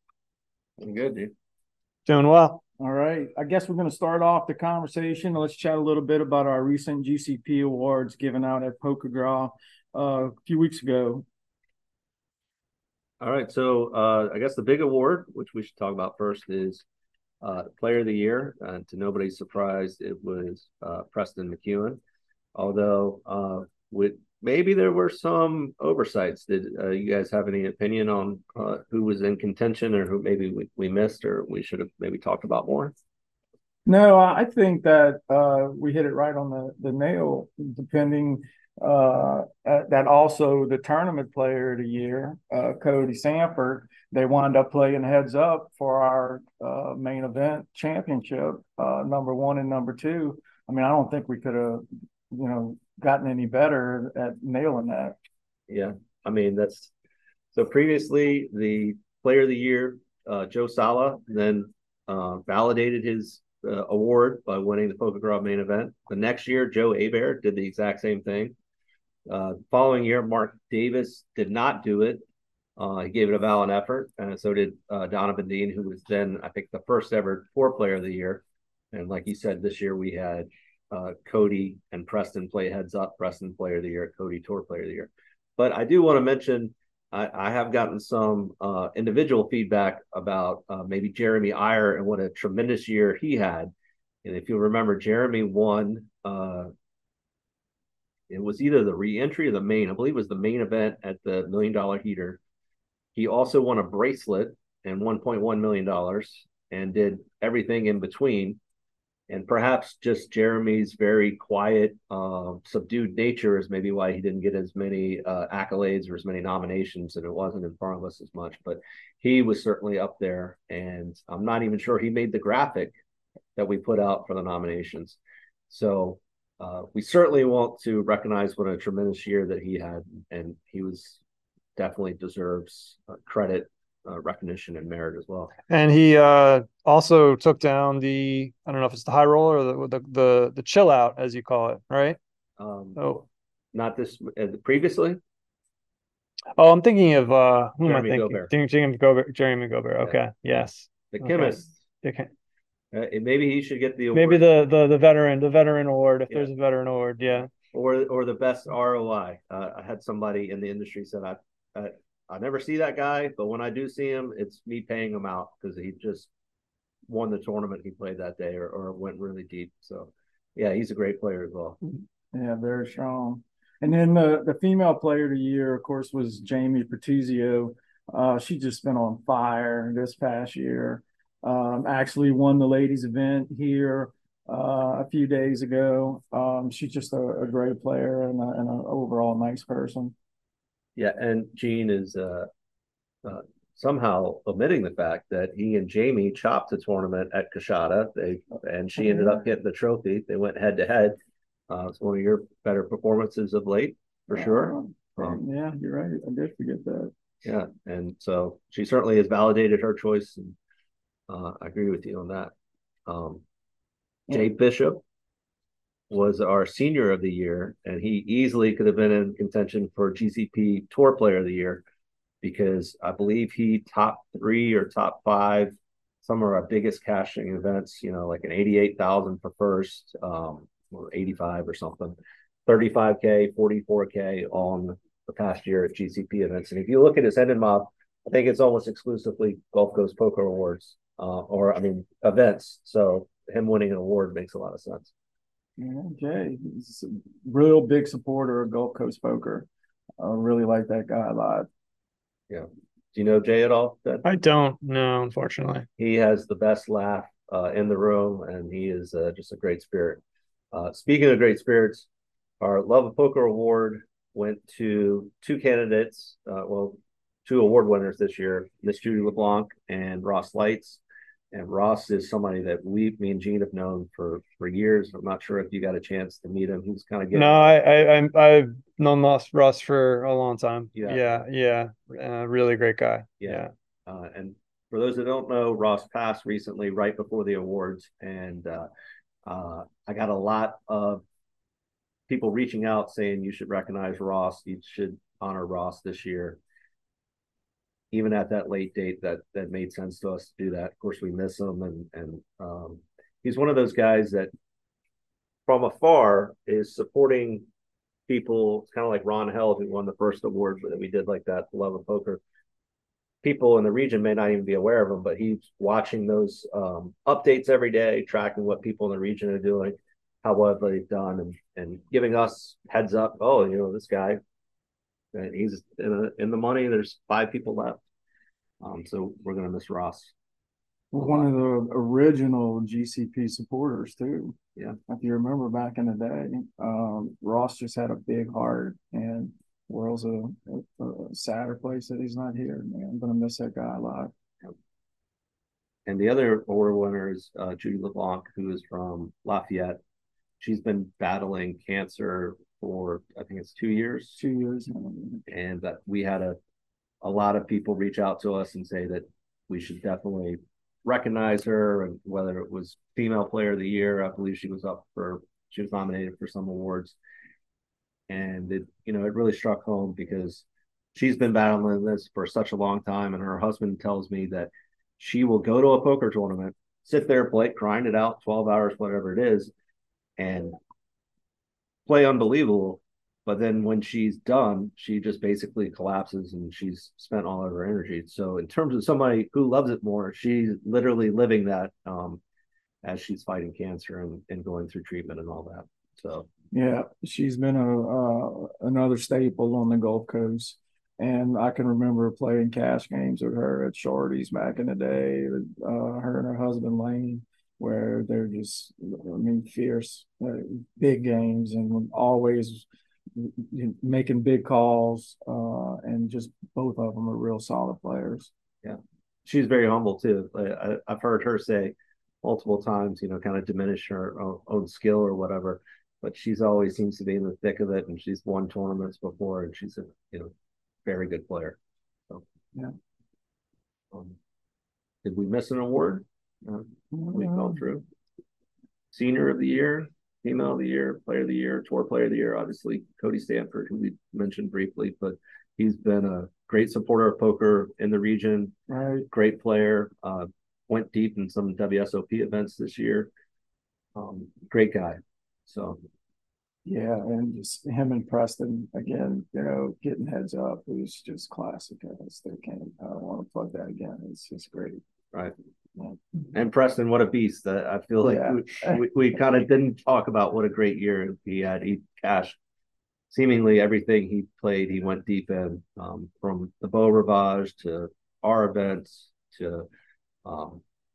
I'm good, dude. Doing well. All right. I guess we're going to start off the conversation. Let's chat a little bit about our recent GCP awards given out at Poker Gras uh, a few weeks ago. All right. So uh, I guess the big award, which we should talk about first, is uh, Player of the Year. And to nobody's surprise, it was uh, Preston McEwen. Although uh, with maybe there were some oversights. Did uh, you guys have any opinion on who was in contention or who maybe we, we missed or we should have maybe talked about more? No, I think that we hit it right on the, the nail, depending uh, that also the tournament player of the year, uh, Cody Sanford, they wound up playing heads up for our uh, main event championship, uh, number one and number two. I mean, I don't think we could have, you know, gotten any better at nailing that. Yeah, I mean that's so. Previously, the player of the year, uh, Joe Sala, then uh, validated his uh, award by winning the Poker PokerGraw main event. The next year, Joe Hebert did the exact same thing. Uh, following year, Mark Davis did not do it. Uh, he gave it a valiant effort, and so did uh, Donovan Dean, who was then, I think, the first ever tour player of the year. And like you said, this year we had uh, Cody and Preston play heads up. Preston player of the year, Cody tour player of the year. But I do want to mention I, I have gotten some uh, individual feedback about uh, maybe Jeremy Iyer and what a tremendous year he had. And if you remember, Jeremy won. It was either the reentry or the main. I believe it was the main event at the Million Dollar Heater. He also won a bracelet and 1.1 million dollars, and did everything in between and perhaps just Jeremy's very quiet, uh, subdued nature is maybe why he didn't get as many uh, accolades or as many nominations, and it wasn't in front of us as much. But he was certainly up there, and I'm not even sure he made the graphic that we put out for the nominations. So uh, we certainly want to recognize what a tremendous year that he had, and he was definitely deserves uh, credit uh, recognition and merit as well. And he uh, also took down the I don't know if it's the high roller or the the the, the chill out as you call it, right? Um, oh, not this uh, previously. Oh, I'm thinking of uh, who Jeremy am I thinking? Gobert. Jeremy Gobert. Jeremy Gobert. Okay, yes. The chemist. Okay. Uh, maybe he should get the award. maybe the the the veteran the veteran award if Yeah. there's a veteran award. Yeah. or or the best ROI. Uh, I had somebody in the industry said I, I I never see that guy, but when I do see him, it's me paying him out because he just won the tournament he played that day or, or went really deep. So yeah, he's a great player as well. Yeah, very strong. And then the the female player of the year, of course, was Jamie Pertuzio. Uh, she just been on fire this past year. Um, actually won the ladies event here uh, a few days ago. Um, she's just a, a great player and, an overall nice person. Yeah, and Gene is uh, uh, somehow omitting the fact that he and Jamie chopped the tournament at Coushatta. They and she ended up getting the trophy. They went head to head. Uh, it's one of your better performances of late, for sure. Um, yeah, you're right. I did forget that. Yeah, and so she certainly has validated her choice, and uh, I agree with you on that. Um, Jay Bishop was our senior of the year, and he easily could have been in contention for GCP Tour Player of the Year because I believe he top three or top five some of our biggest cashing events. You know, like an eighty-eight thousand for first, um, or eighty-five or something, thirty-five k, forty-four k on the past year at GCP events. And if you look at his Hendon Mob, I think it's almost exclusively Gulf Coast Poker Awards, uh, or I mean events. So him winning an award makes a lot of sense. Yeah, Jay, he's a real big supporter of Gulf Coast Poker. I really like that guy a lot. Yeah. Do you know Jay at all? Ben? I don't know, unfortunately. He has the best laugh uh, in the room, and he is uh, just a great spirit. Uh, speaking of great spirits, our Love of Poker Award went to two candidates. Uh, well, two award winners this year: Miss Judy LeBlanc and Ross Lights. And Ross is somebody that we, me and Gene have known for for years. I'm not sure if you got a chance to meet him. He's kind of getting No, I, I, I'm, I've known Ross, Russ for a long time. Yeah. Yeah. Yeah. Uh, really great guy. Yeah. Uh, and for those that don't know, Ross passed recently, right before the awards, and uh, uh, I got a lot of people reaching out saying you should recognize Ross, you should honor Ross this year. Even at that late date, that that made sense to us to do that. Of course, we miss him, and and um, he's one of those guys that, from afar, is supporting people. It's kind of like Ron Held, who won the first award that we did like that, Love of Poker people in the region may not even be aware of him, but he's watching those um, updates every day, tracking what people in the region are doing, how well they've done, and and giving us heads up. Oh, you know this guy, and he's in, a, in the money. There's five people left, um, so we're gonna miss Ross. One of the original GCP supporters too. Yeah. If you remember back in the day, um, Ross just had a big heart and world's a, a, a, sadder place that he's not here, man. I'm gonna miss that guy a lot. And the other award winner is uh, Judy LeBlanc, who is from Lafayette. She's been battling cancer for I think it's two years. Two years, and that we had a a lot of people reach out to us and say that we should definitely recognize her, and whether it was female player of the year, I believe she was up for she was nominated for some awards and it you know it really struck home because she's been battling this for such a long time and her husband tells me that she will go to a poker tournament sit there play grind it out 12 hours whatever it is and play unbelievable but then when she's done she just basically collapses and she's spent all of her energy. So in terms of somebody who loves it more she's literally living that um, as she's fighting cancer and, and going through treatment and all that. So yeah, she's been a uh, another staple on the Gulf Coast, and I can remember playing cash games with her at Shorty's back in the day. Uh, her and her husband Lane, where they're just, I mean, fierce, uh, big games, and always making big calls. Uh, and just both of them are real solid players. Yeah, she's very humble too. I, I've heard her say multiple times, you know, kind of diminish her own skill or whatever but she's always seems to be in the thick of it, and she's won tournaments before, and she's a you know very good player. So yeah. Um, did we miss an award? Uh, we gone through senior of the year, female of the year, player of the year, tour player of the year. Obviously, Cody Stanford, who we mentioned briefly, but he's been a great supporter of poker in the region. Right, great player. Uh, went deep in some WSOP events this year. Um, great guy. So yeah, and just him and Preston again, you know, getting heads up was just classic. I can't I don't want to plug that again. It's just great. Right. Yeah. And Preston, what a beast. Uh, I feel like yeah. we, we, we kind of didn't talk about what a great year he had. He cashed seemingly everything he played. He went deep in um, from the Beau Rivage to our events to um,